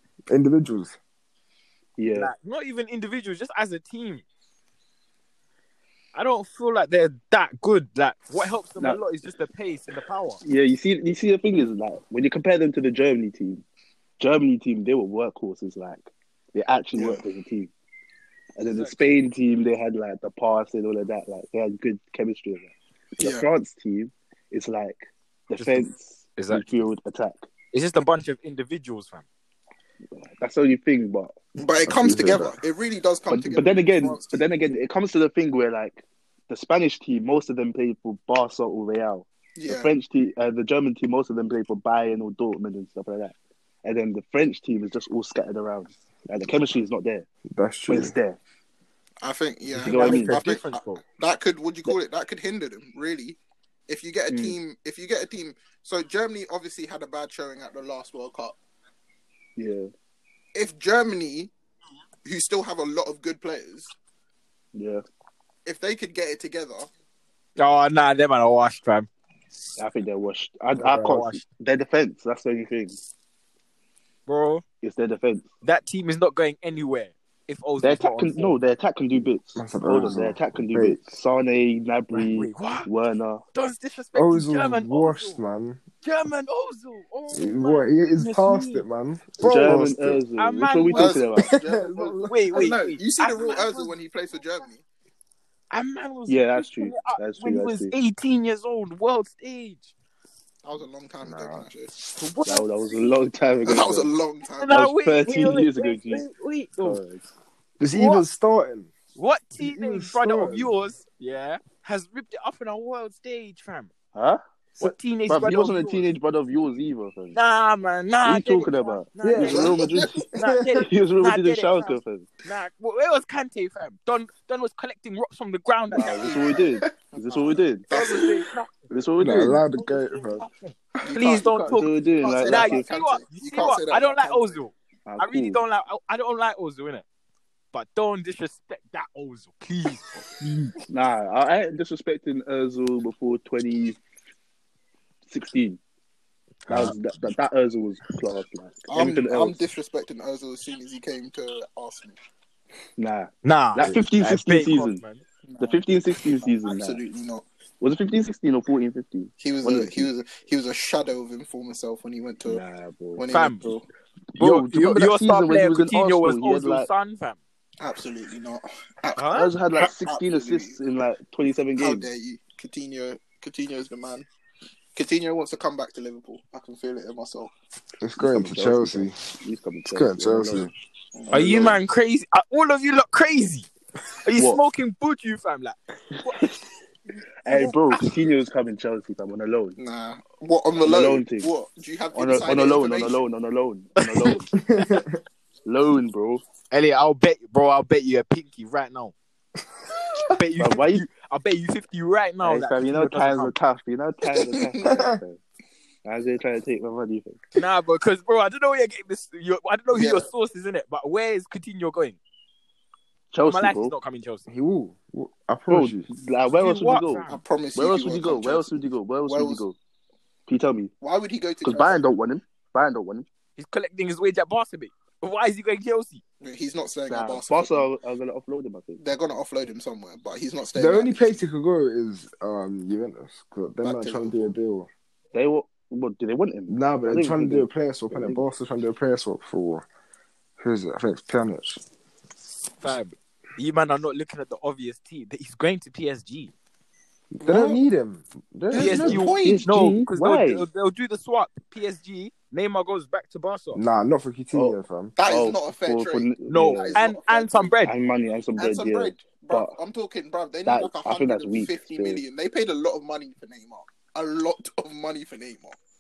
Individuals. Yeah. Like, not even individuals, just as a team. I don't feel like they're that good. Like what helps them Nah. a lot is just the pace and the power. Yeah, you see, you see, the thing is like when you compare them to the Germany team, Germany team they were workhorses. Like they actually worked as a team. And then the Spain team they had like the pass and all of that. Like they had good chemistry. and that. The Yeah. France team, it's like defense, Exactly. midfield, attack. It's just a bunch of individuals, fam. That's the only thing. But But it comes Appreciate together. It really does come but, together. but then again, France but then again, it comes to the thing where like the Spanish team, most of them played for Barca or Real. yeah, The French team, uh, the German team, most of them play for Bayern or Dortmund and stuff like that. And then the French team is just all scattered around. Like the chemistry is not there, That's but true. it's there. I think yeah, You know what I I mean? think- I It's think different, bro. that could what do you call it? That could hinder them really. If you get a Mm. team, if you get a team, so Germany obviously had a bad showing at the last World Cup. Yeah, If Germany, who still have a lot of good players, yeah. if they could get it together, Oh nah, them man are washed, fam. I think they're washed. I, They're I can't. washed. Their defense. That's the only thing. Bro, It's their defense. that team is not going anywhere. If O's Their is not attack can on no. Their attack can do bits. That's a Hold bad on. Their one. attack can do Wait. bits. Sane, form. Wait, Nabri, wait, what? Werner. Don't disrespect Oh, he's German washed, Ozil. man. German Ozil. Oh, He- my What? He is goodness past me. it, man. German Past it. Ozil. I'm Which one we mad- talking about? German- Wait, I don't wait, know. wait. You see the That real man Ozil was- when he plays for Germany. That man was Yeah, that's true. picking it up That's when true, he that's was true. 18 years old, world stage. That was a long time ago. Nah. actually. What? That, that was a long time ago. That was a long time. Nah, ago. that was 13 years ago, wait, G. wait, wait. Oh, Oh, Is he What? even starting? What He- he teenage was brother slow. of yours, yeah, has ripped it up on a world stage, fam? Huh? What teenage Bruv, brother he wasn't of a yours? teenage brother of yours either. Fam. Nah, man, nah. What are you get it, talking fam. about? Nah, Yeah. He get was it. Real Madrid. Nah, get it. He was Real Nah, Madrid in get it, Schalke, fam. fam. Nah, wh- where was Kante, fam? Don, Don was collecting rocks from the ground. Wow, is this what we did? Is this what we did? Don was doing nothing. Is this what we Nah, did? allow the Don was go, doing bro. nothing. You can't- Please you don't can't That's talk. what we doing? Can't Like, say Nah, like that. you if- see what? Kante. You You see can't what? say that I don't like about Kante. Ozil. ah, I really cool. don't like. I, I don't like Ozil, innit? But don't disrespect that Ozil, please. bro. Nah, I I ain't disrespecting Özil before 2016. That, was, that, that, that Özil was class. Like. I'm, Everything I'm else, disrespecting Ozil as soon as he came to Arsenal. nah. nah, That 15, Nah, 16 big cock, season. man. The 15, 16 season. Nah. Absolutely not. Was it 15, 16 or 14, 15? He was One a of the he was a, he was a shadow of him former self when he went to Nah, bro. when he Fam. went to Bro, do you your, remember that your season star when he player was in Coutinho was Arsenal, he had, Ozil's like- son, fam. absolutely not. Huh? Özil had like 16 Absolutely. assists in like 27 How games. dare you? Coutinho Coutinho's the man. Coutinho wants to come back to Liverpool. I can feel it in my soul. Let's go into Chelsea. He's coming Let's go into Chelsea. Are you man crazy? Are all of you look crazy? Are you What? smoking buju, fam? Like, Hey, bro, Coutinho's coming Chelsea, fam, on a loan. Nah. What on the On a loan? loan team. What? Do you have On a, inside on a loan, on a information? loan, on a loan, on a loan. loan, bro. Elliot, I'll bet, bro. I'll bet you a pinky right now. I bet you. Bro, why you- 50 I bet you fifty right now. hey, Oh, that fam, you know Coutinho doesn't times come. are tough. You know times are tough. fam. As they trying to take my money, fam. Nah, because bro, I don't know where you're getting this. Your, I don't know who Yeah. your source is in it, but where is Coutinho going? Chelsea, My life is bro. not coming Chelsea. He will. I Bro, promise you. like, where You else would what, he go? fam? I promise Where you. else he would he won't go? come Where else Chelsea. would he go? Where else Where would he else- go? Can you tell me? Why would he go to Because Chelsea? Bayern don't want him. Bayern don't want him. He's collecting his wage at Barcelona. Why is he going Chelsea? He's not staying Nah, at Barca. Barca are, are going to offload him, I think. They're gonna offload him somewhere, but he's not staying. The at- only place he could go is um, Juventus. Because they're Back not to trying to do a deal. They will, what, do they want him? Nah, but I they're think trying to they do do. a player swap. And I then think- Barca's trying to do a player swap for. Who is it? I think it's Pjanic. Fam, you man are not looking at the obvious team. That He's going to PSG. They What? don't need him. They don't There's PSG need him. no point. No, PSG? because Why? they'll, they'll, they'll do the swap. PSG. Neymar goes back to Barca. Nah, not for Coutinho, fam. That is Oh, not a fair for- for- trade. No, yeah. That is and not fair. and some bread. and money and some bread. and some yeah. bread, bro. But- I'm talking, bro. They need That- like I think that's 150 weak, million. so- They paid a lot of money for Neymar. A lot of money for Neymar.